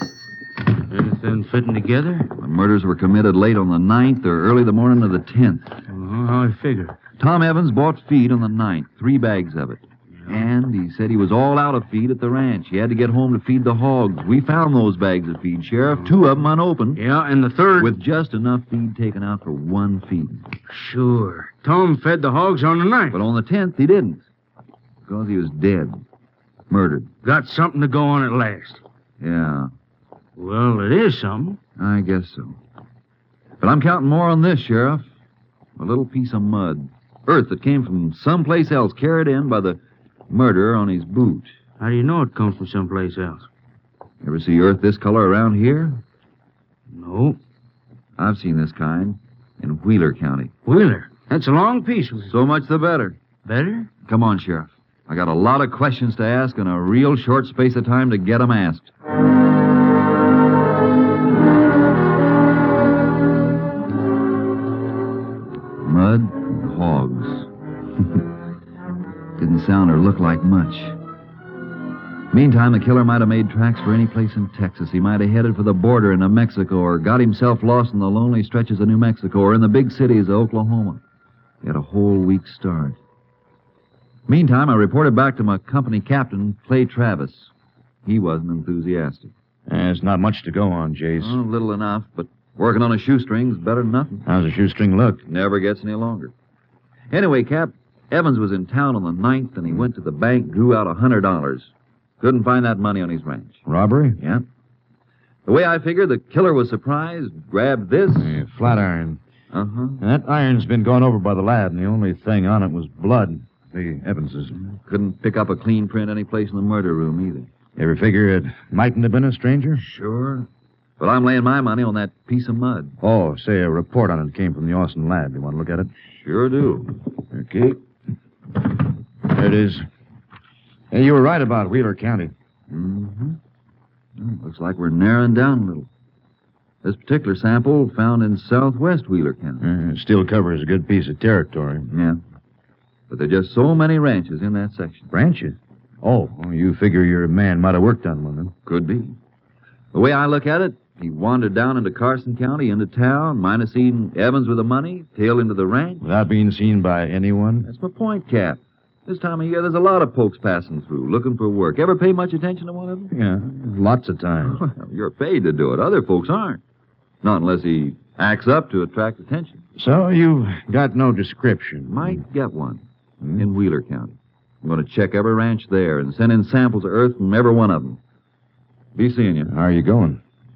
Anything fitting together? The murders were committed late on the 9th or early the morning of the 10th. Well, Uh-huh, how I figure. Tom Evans bought feed on the 9th, three bags of it. And he said he was all out of feed at the ranch. He had to get home to feed the hogs. We found those bags of feed, Sheriff. Two of them unopened. Yeah, and the third. With just enough feed taken out for one feeding. Sure. Tom fed the hogs on the night. But on the 10th, he didn't. Because he was dead. Murdered. Got something to go on at last. Yeah, Well, it is something. I guess so. But I'm counting more on this, Sheriff. A little piece of mud. Earth that came from someplace else, carried in by the murderer on his boot. How do you know it comes from someplace else? Ever see earth this color around here? No. I've seen this kind in Wheeler County. Wheeler. That's a long piece. Was So much the better. better? Come on, Sheriff. I got a lot of questions to ask in a real short space of time to get 'em asked. Mud and hogs. Didn't sound or look like much. Meantime, the killer might have made tracks for any place in Texas. He might have headed for the border into Mexico or got himself lost in the lonely stretches of New Mexico or in the big cities of Oklahoma. He had a whole week's start. Meantime, I reported back to my company captain, Clay Travis. He wasn't enthusiastic. There's Eh, not much to go on, Jase. Uh-huh. Oh, little enough, but working on a shoestring's better than nothing. How's the shoestring look? Never gets any longer. Anyway, Cap, Evans was in town on the ninth, and he went to the bank, drew out a $100. Couldn't find that money on his ranch. Robbery? Yeah. The way I figure, the killer was surprised, grabbed this. Yeah, Eh, flat iron. Uh huh. And that iron's been gone over by the lad, and the only thing on it was blood. The Evanses. Couldn't pick up a clean print any place in the murder room either. Ever figure it mightn't have been a stranger? Sure. But I'm laying my money on that piece of mud. Oh, say, a report on it came from the Austin lab. You want to look at it? Sure do. Okay. There it is. Hey, you were right about Wheeler County. Mm-hmm. Looks like we're narrowing down a little. This particular sample found in southwest Wheeler County. Uh, it still covers a good piece of territory. Yeah. But there are just so many ranches in that section. Branches? Oh, well, you figure your man might have worked on one of them. Could be. The way I look at it, he wandered down into Carson County, into town, might have seen Evans with the money, tail into the ranch. Without being seen by anyone? That's my point, Cap. This time of year, there's a lot of folks passing through, looking for work. Ever pay much attention to one of them? Yeah, lots of times. Well, you're paid to do it. Other folks aren't. Not unless he acts up to attract attention. So you've got no description. Might get one in Wheeler County. I'm going to check every ranch there and send in samples of earth from every one of them. Be seeing you. How are you going?